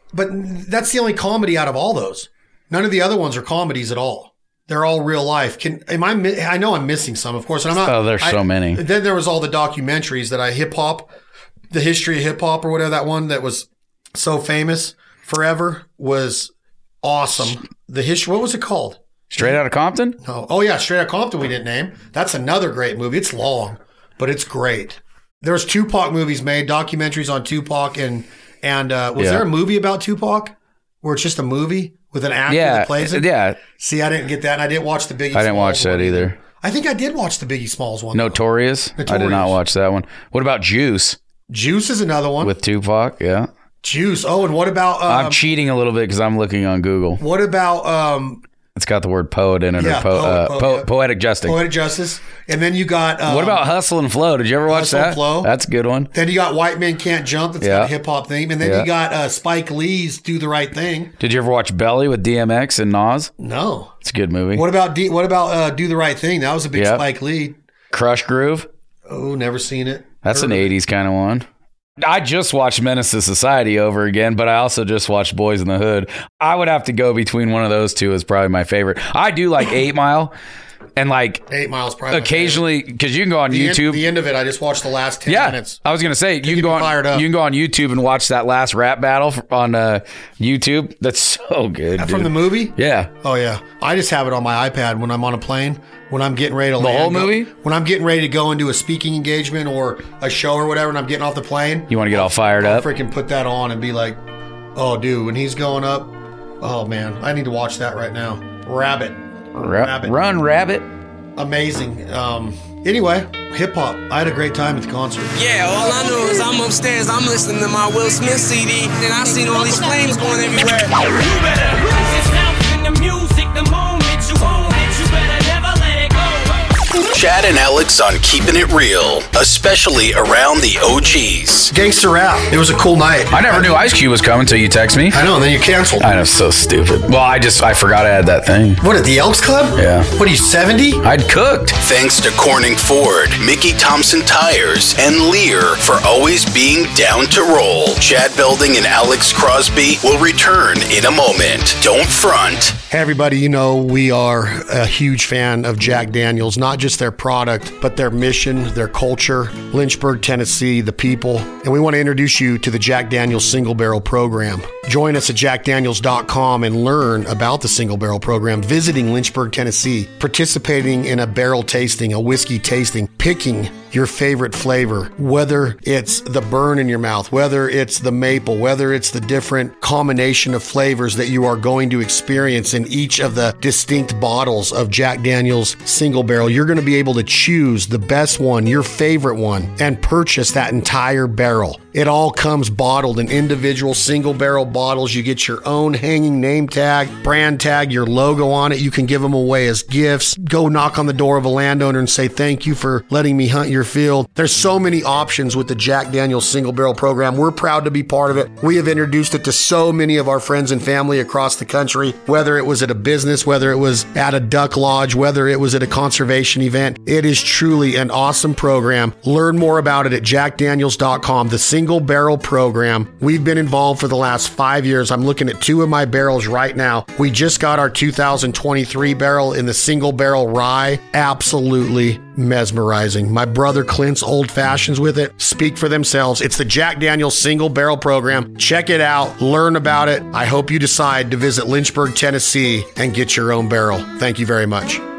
But that's the only comedy out of all those. None of the other ones are comedies at all. They're all real life. Can am I? mi- I know I'm missing some, of course. And I'm not. Oh, there's I- so many. Then there was all the documentaries that I hip hop, the history of hip hop or whatever. That one that was so famous forever was awesome. The history. What was it called? Straight out of Compton. Oh, oh yeah, Straight Outta Compton. We didn't name. That's another great movie. It's long, but it's great. There's Tupac movies made, documentaries on Tupac, and and uh, was Yeah. there a movie about Tupac, or it's just a movie with an actor Yeah. that plays it? Yeah. See, I didn't get that, and I didn't watch the Biggie. I didn't watch Smalls that one. either. I think I did watch the Biggie Smalls one. though. Notorious. I did not Notorious. watch that one. What about Juice Juice is another one. with Tupac? Yeah. Juice. Oh, and what about I'm um, cheating a little bit because I'm looking on Google. what about um, It's got the word poet in it Yeah, or po- poet, uh, poet, po- yeah. poetic justice. Poetic Justice? And then you got um, what about Hustle and Flow? Did you ever watch Hustle and that? Flow. That's a good one. Then you got White Men Can't Jump. That's Yeah. got a hip hop theme, and then Yeah. you got uh, Spike Lee's Do the Right Thing. Did you ever watch Belly with DMX and Nas? No. It's a good movie. What about D, what about uh, Do the Right Thing? That was a big Yep. Spike Lee. Crush Groove. Oh, never seen it. That's an Heard of it. '80s kind of one. I just watched Menace to Society over again, but I also just watched Boys in the Hood. I would have to go between one of those two is probably my favorite. I do like Eight Mile, and like Eight Miles. Probably my occasionally because you can go on favorite. The YouTube. end, the end of it. I just watched the last ten yeah, Uh, minutes. I was gonna say you can get go you on fired up. you can go on YouTube and watch that last rap battle f- on uh, YouTube. That's so good. From dude. the movie. yeah, Oh yeah, I just have it on my iPad when I'm on a plane. When I'm getting ready to the land, whole go- movie? When I'm getting ready to go into a speaking engagement or a show or whatever, and I'm getting off the plane, you want to get all fired I'll up. freaking put that on and be like, "Oh, dude, when he's going up, oh man, I need to watch that right now." Rabbit, Ra- rabbit. Run, rabbit. amazing. Um, anyway, hip hop. I had a great time at the concert. Yeah, all I know is I'm upstairs, I'm listening to my Will Smith CD, and I seen all these flames going everywhere. You better lose yourself in the music the moment you own it. You better never let it go. Chad and Alex on Keeping It Real, especially around the OGs. Gangster rap. It was a cool night. I never knew Ice Cube was coming until you text me. I know, and then you canceled. I know, so stupid. Well, Oh, I just I forgot I had that thing. What at the Elks Club? Yeah. What are you seventy? I'd cooked. Thanks to Corning Ford, Mickey Thompson Tires, and Lear for always being down to roll. Chad Belding and Alex Crosby will return in a moment. Don't front. Hey everybody, you know we are a huge fan of Jack Daniels, not just their product, but their mission, their culture, Lynchburg, Tennessee, the people. And we want to introduce you to the Jack Daniels Single Barrel Program. Join us at jackdaniels.com and learn about the Single Barrel Program, visiting Lynchburg, Tennessee, participating in a barrel tasting, a whiskey tasting, picking your favorite flavor, whether it's the burn in your mouth, whether it's the maple, whether it's the different combination of flavors that you are going to experience in each of the distinct bottles of Jack Daniels single barrel, you're going to be able to choose the best one, your favorite one, and purchase that entire barrel. It all comes bottled in individual single barrel bottles. You get your own hanging name tag, brand tag, your logo on it. You can give them away as gifts. Go knock on the door of a landowner and say, Thank you for letting me hunt your field. There's so many options with the Jack Daniels single barrel program. We're proud to be part of it. We have introduced it to so many of our friends and family across the country, whether it was at a business, whether it was at a duck lodge, whether it was at a conservation event. It is truly an awesome program. Learn more about it at jackdaniels.com, the single barrel program. We've been involved for the last five years. I'm looking at two of my barrels right now. We just got our 2023 barrel in the single barrel rye. Absolutely mesmerizing. My brother Clint's old fashions with it speak for themselves. It's the Jack Daniels single barrel program. Check it out, learn about it. I hope you decide to visit Lynchburg, Tennessee and get your own barrel. Thank you very much.